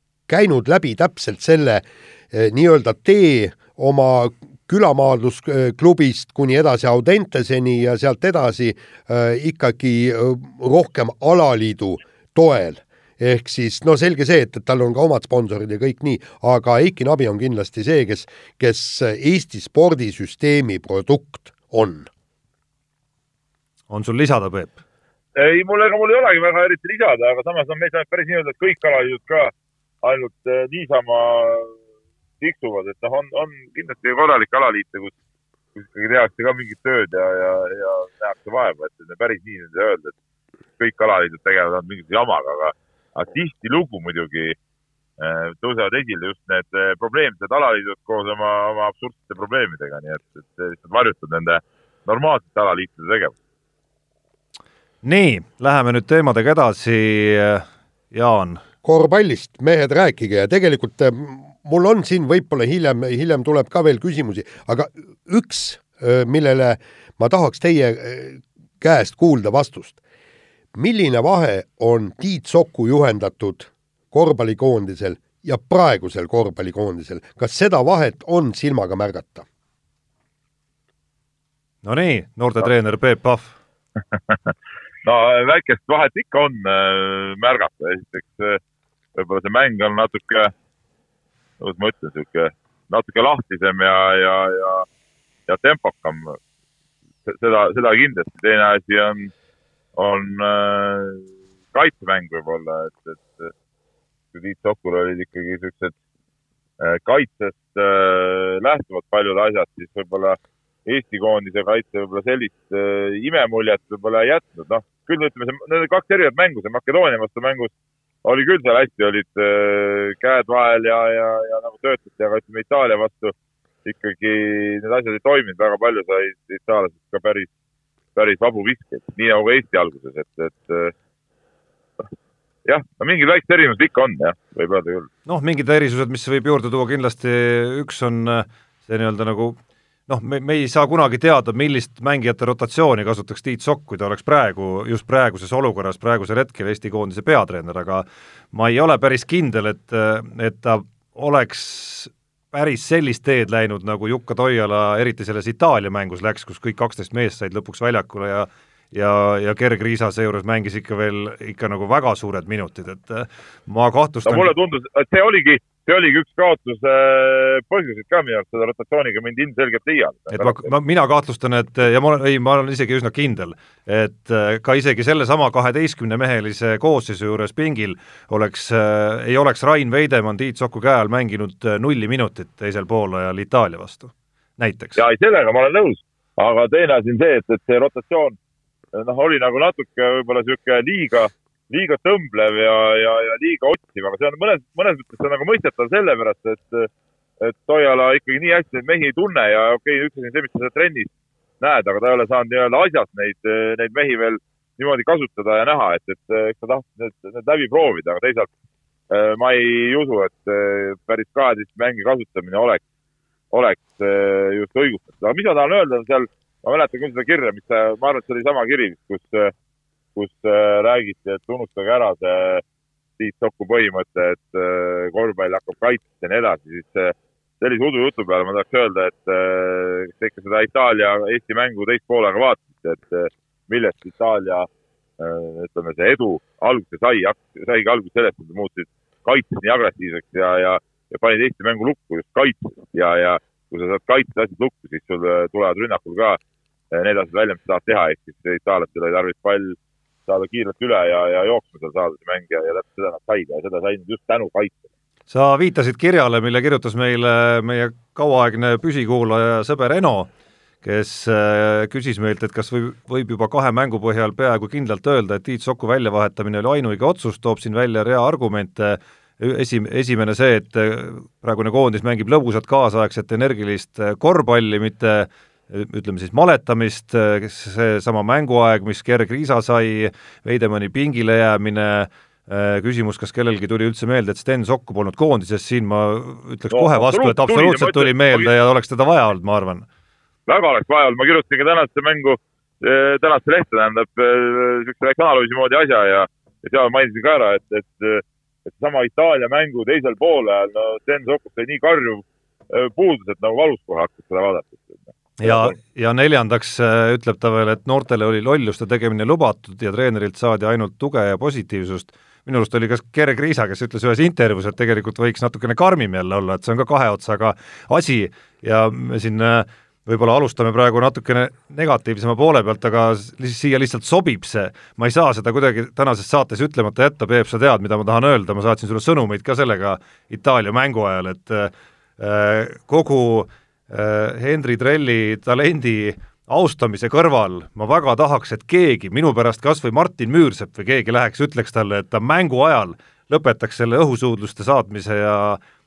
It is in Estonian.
käinud läbi täpselt selle eh, nii-öelda tee oma külamaadlusklubist kuni edasi Audenteseni ja sealt edasi ikkagi rohkem alaliidu toel ehk siis no selge see, et, et tal on ka omad sponsorid ja kõik nii, aga Eiki Nabi on kindlasti see, kes, kes Eesti spordisüsteemi produkt on. on sul lisada, Peep? ei, mul, ega mul ei olegi väga eriti lisada, aga samas on meil päris nii-öelda kõik alaliidud ka ainult eh, niisama tiksuvad, et noh, on, on kindlasti korralikke alaliite, kus, kus ikkagi tehakse ka mingit tööd ja, ja, ja nähakse vaeva, et päris nii öelda, et kõik alaliidud tegelevad ainult mingisuguse jamaga, aga aga tihtilugu muidugi äh, tõusevad esile just need äh, probleemsed alaliidud koos oma, oma absurdsete probleemidega, nii et, et see lihtsalt varjutab nende normaalsete alaliitude tegevust. nii, läheme nüüd teemadega edasi, Jaan. korvpallist, mehed, rääkige ja tegelikult äh, mul on siin võib-olla hiljem, hiljem tuleb ka veel küsimusi, aga üks, millele ma tahaks teie käest kuulda vastust milline vahe on Tiit Soku juhendatud korvpallikoondisel ja praegusel korvpallikoondisel, kas seda vahet on silmaga märgata? no nii, noortetreener Peep Pahv no väikest vahet ikka on äh, märgata, esiteks äh, võib-olla see mäng on natuke, kuidas ma ütlen, niisugune natuke lahtisem ja, ja, ja, ja tempokam. seda, seda kindlasti, teine asi on on äh, kaitsemäng võib-olla, et, et kui Tiit Sokul olid ikkagi siuksed äh, kaitsest äh, lähtuvad paljud asjad, siis võib-olla Eesti koondise kaitse võib-olla sellist äh, imemuljet võib-olla ei jätnud, noh, küll ütleme, need kaks erinevat mängu, see Makedoonia vastu mängus oli küll seal hästi, olid äh, käed vahel ja, ja, ja nagu töötati, aga ütleme Itaalia vastu ikkagi need asjad ei toiminud, väga palju said itaallased ka päris, päris vabu viskeid, nii nagu Eesti alguses, et, et äh, jah, no mingid väiksed erinevused ikka on jah, võib öelda küll. noh, mingid erisused, mis võib juurde tuua kindlasti, üks on äh, see nii-öelda nagu noh, me, me ei saa kunagi teada, millist mängijate rotatsiooni kasutaks Tiit Sokk, kui ta oleks praegu, just praeguses olukorras, praegusel hetkel Eesti koondise peatreener, aga ma ei ole päris kindel, et, et ta oleks päris sellist teed läinud, nagu Jukka Toiala eriti selles Itaalia mängus läks, kus kõik kaksteist meest said lõpuks väljakule ja ja, ja Gerg Riisa seejuures mängis ikka veel, ikka nagu väga suured minutid, et ma kahtlustan no mulle tundus, et see oligi, see oligi üks kaotuse põhjuseid ka minu arust, seda rotatsiooniga mindi ilmselgelt liialdada. et ma, ma, mina kahtlustan, et ja ma olen, ei, ma olen isegi üsna kindel, et äh, ka isegi sellesama kaheteistkümnemehelise koosseisu juures pingil oleks äh,, ei oleks Rain Veidemann Tiit Soku käe all mänginud äh, nulli minutit teisel poolajal Itaalia vastu, näiteks. jaa, ei sellega ma olen nõus, aga teine asi on see, et, et see rotatsioon noh, oli nagu natuke võib-olla niisugune liiga liiga tõmblev ja, ja, ja liiga otsiv, aga see on mõnes, mõnes mõttes see on nagu mõistetav sellepärast, et, et Toiala ikkagi nii hästi neid mehi ei tunne ja okei okay,, üks asi on see, mis sa seal trennis näed, aga ta ei ole saanud nii-öelda asjas neid, neid mehi veel niimoodi kasutada ja näha, et, et eks ta tahtis need, need läbi proovida, aga teisalt äh, ma ei usu, et äh, päris kaheteist mängi kasutamine oleks, oleks äh, just õigustatud. aga mis ma tahan öelda, on seal, ma mäletan küll seda kirja, mis, ma arvan, et see oli sama kiri, kus kus äh, räägiti, et unustage ära see Tiit Soku põhimõte, et äh, korvpall hakkab kaitsest ja nii edasi, siis äh, sellise udujutu peale ma tahaks öelda, et kas te ikka seda Itaalia-Eesti mängu teist poolega vaatasite, et millest Itaalia ütleme, see edu alguse sai, saigi alguse sellest, et muutusid kaitses nii agressiivseks ja, ja, ja panid Eesti mängu lukku just kaitses ja, ja kui sa saad kaitses asjad lukku, siis sul tulevad rünnakul ka need asjad välja, mis sa tahad teha, ehk siis itaallastel oli tarvis pall saada kiirelt üle ja, ja jooksma seal saada see mängija ja täpselt seda nad said ja seda said just tänu kaitsele. sa viitasid kirjale, mille kirjutas meile meie kauaaegne püsikuulaja ja sõber Eno, kes äh, küsis meilt, et kas võib, võib juba kahe mängu põhjal peaaegu kindlalt öelda, et Tiit Soku väljavahetamine oli ainuõige otsus, toob siin välja rea argumente, esi, esimene see, et äh, praegune koondis mängib lõbusat kaasaegset energilist äh, korvpalli, mitte ütleme siis maletamist, seesama mänguaeg, mis Gerg Riisa sai, Veidemanni pingile jäämine, küsimus, kas kellelgi tuli üldse meelde, et Sten Sokku polnud koondises, siin ma ütleks no, kohe vastu, et absoluutselt tuli meelde ja oleks teda vaja olnud, ma arvan. väga oleks vaja olnud, ma kirjutasin ka tänasesse mängu, eh, tänasesse lehte, tähendab, niisuguse eh, väikse analüüsi moodi asja ja, ja seal mainisin ka ära, et, et et sama Itaalia mängu teisel poolel, no Sten Sokust sai nii karjuv eh, puudus, et nagu valus kohe hakkas seda vaadates ja, ja neljandaks äh, ütleb ta veel, et noortele oli lolluste tegemine lubatud ja treenerilt saadi ainult tuge ja positiivsust. minu arust oli ka Gerg Riisa, kes ütles ühes intervjuus, et tegelikult võiks natukene karmim jälle olla, et see on ka kahe otsaga asi. Ja me siin äh, võib-olla alustame praegu natukene negatiivsema poole pealt, aga siia lihtsalt sobib see, ma ei saa seda kuidagi tänases saates ütlemata jätta, Peep, sa tead, mida ma tahan öelda, ma saatsin sulle sõnumeid ka sellega Itaalia mängu ajal, et äh, kogu Äh, Henri Trelli talendi austamise kõrval ma väga tahaks, et keegi, minu pärast kas või Martin Müürsepp või keegi läheks, ütleks talle, et ta mängu ajal lõpetaks selle õhusuudluste saatmise ja